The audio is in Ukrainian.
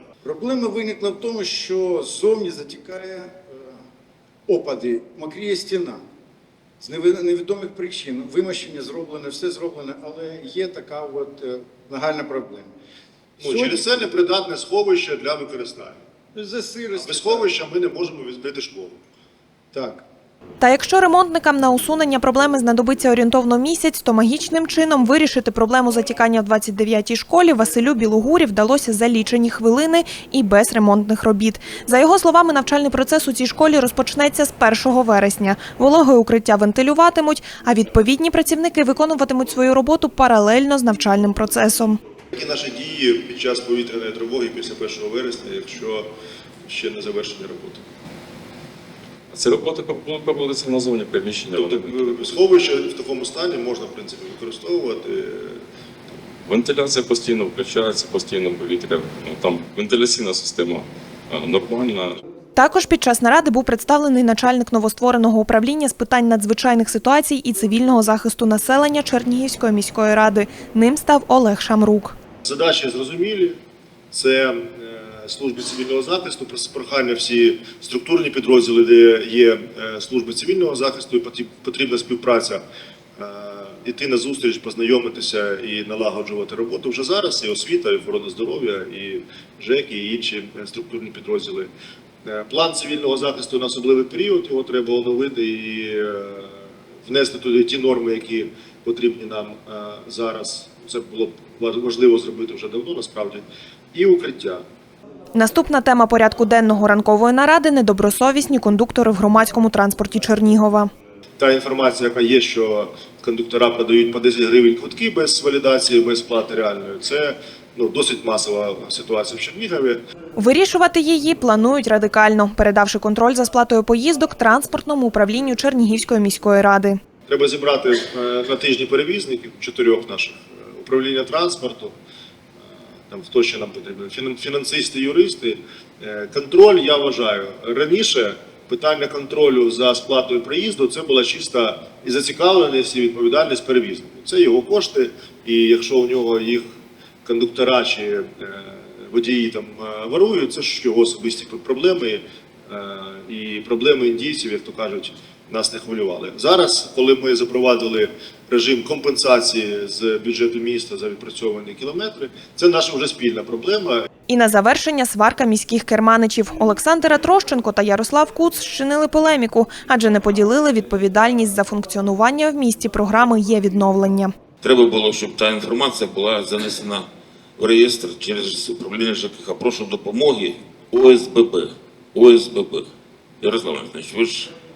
Проблема виникла в тому, що ззовні затікає е, опади, мокріє стіна. З невідомих причин вимощення зроблене, все зроблене, але є така от е, нагальна проблема. Через це непридатне сховище для використання. За сирості. Без сховища ми не можемо відкрити школу. Так. Та якщо ремонтникам на усунення проблеми знадобиться орієнтовно місяць, то магічним чином вирішити проблему затікання в 29-й школі Василю Білогурі вдалося за лічені хвилини і без ремонтних робіт. За його словами, навчальний процес у цій школі розпочнеться з 1 вересня. Вологе укриття вентилюватимуть, а відповідні працівники виконуватимуть свою роботу паралельно з навчальним процесом. Які наші дії під час повітряної тривоги після 1 вересня, якщо ще не завершені роботи? Ці роботи будуть проводитися назовні приміщення. Тобто е, сховище в такому стані можна, в принципі, використовувати. Вентиляція постійно включається, постійно повітря. Ну, там вентиляційна система е, нормальна. Також під час наради був представлений начальник новоствореного управління з питань надзвичайних ситуацій і цивільного захисту населення Чернігівської міської ради. Ним став Олег Шамрук. Задачі зрозумілі. Це е, служби цивільного захисту, прохання всі структурні підрозділи, де є е, служби цивільного захисту, і потрібна співпраця. е, Іти на зустріч, познайомитися і налагоджувати роботу вже зараз. І освіта, і охорона здоров'я, і ЖЕК, і інші структурні підрозділи. План цивільного захисту на особливий період його треба оновити і внести туди ті норми, які потрібні нам зараз. Це було б важливо зробити вже давно, насправді, і укриття. Наступна тема порядку денного ранкової наради недобросовісні кондуктори в громадському транспорті Чернігова. Та інформація, яка є, що кондуктора продають по 10 гривень квитки без валідації, без сплати реальної, це ну, досить масова ситуація в Чернігові. Вирішувати її планують радикально, передавши контроль за сплатою поїздок транспортному управлінню Чернігівської міської ради. Треба зібрати е, на тижні перевізників чотирьох наших управління транспорту. е, Там хто ще нам потрібен? Фін- Фінансисти, юристи. Е, Контроль, я вважаю, раніше питання контролю за сплатою проїзду це була чиста і зацікавленість, і відповідальність перевізника. Це його кошти, і якщо у нього їх кондуктора чи е, водії там ворують, це ж його особисті проблеми. І проблеми індійців, як то кажуть, нас не хвилювали. Зараз, коли ми запровадили режим компенсації з бюджету міста за відпрацьовані кілометри, це наша вже спільна проблема. І на завершення сварка міських керманичів. Олександр Трощенко та Ярослав Куц щинили полеміку, адже не поділили відповідальність за функціонування в місті програми є відновлення. Треба було, щоб та інформація була занесена в реєстр через управління ЖКХ. Прошу допомоги ОСББ. ОСББ. Ярослав Иванович, вы же